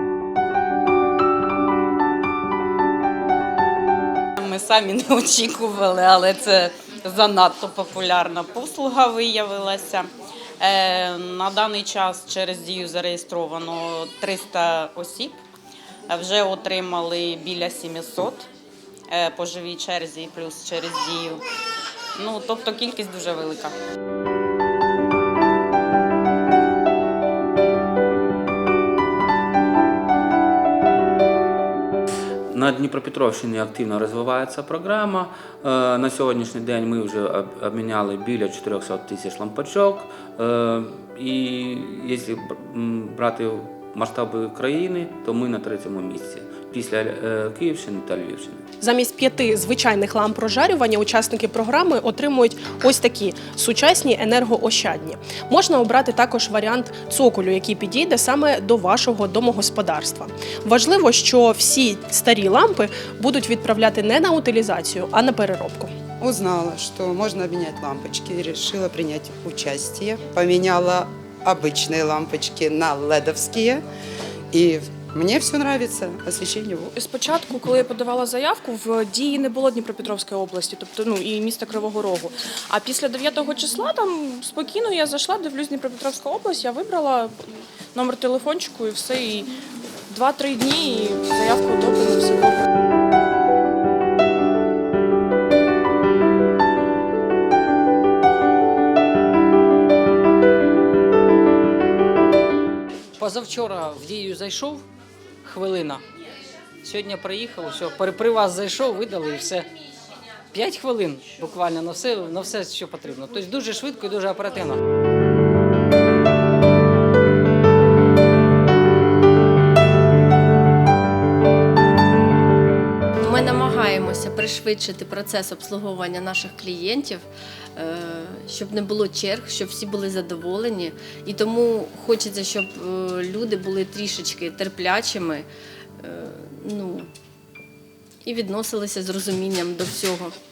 Ми самі не очікували, але це занадто популярна послуга виявилася. Е, На даний час через дію зареєстровано 300 осіб. Вже отримали біля 700 е, по живій черзі, плюс через дію. Ну, тобто кількість дуже велика. На Дніпропетровщині активно розвивається програма. Е, На сьогоднішній день ми вже обміняли біля 400 тисяч лампочок. Е, І якщо брати масштаби країни, то ми на третьому місці після е, Київщини та Львівщини. Замість п'яти звичайних ламп розжарювання учасники програми отримують ось такі сучасні енергоощадні. Можна обрати також варіант цоколю, який підійде саме до вашого домогосподарства. Важливо, що всі старі лампи будуть відправляти не на утилізацію, а на переробку. Узнала, что можно обменять лампочки, и решила принять участие. Поменяла обычные лампочки на ледовские. И мне все нравится, освещение. Спочатку, коли я подавала заявку, в дії не було Дніпропетровської області, тобто ну і міста Кривого Рогу. А після 9 числа там спокійно я зайшла, дивлюсь Дніпропетровська область, я вибрала номер телефончику і все. І 2-3 дні і заявку одобрено, все добре. Позавчора в дію зайшов хвилина. Сьогодні приїхав, все, при, вас зайшов, видали і все. П'ять хвилин буквально на все, на все, що потрібно. Тобто дуже швидко і дуже оперативно. Намагаємося пришвидшити процес обслуговування наших клієнтів, е, щоб не було черг, щоб всі були задоволені. І тому хочеться, щоб е, люди були трішечки терплячими е, ну, і відносилися з розумінням до всього.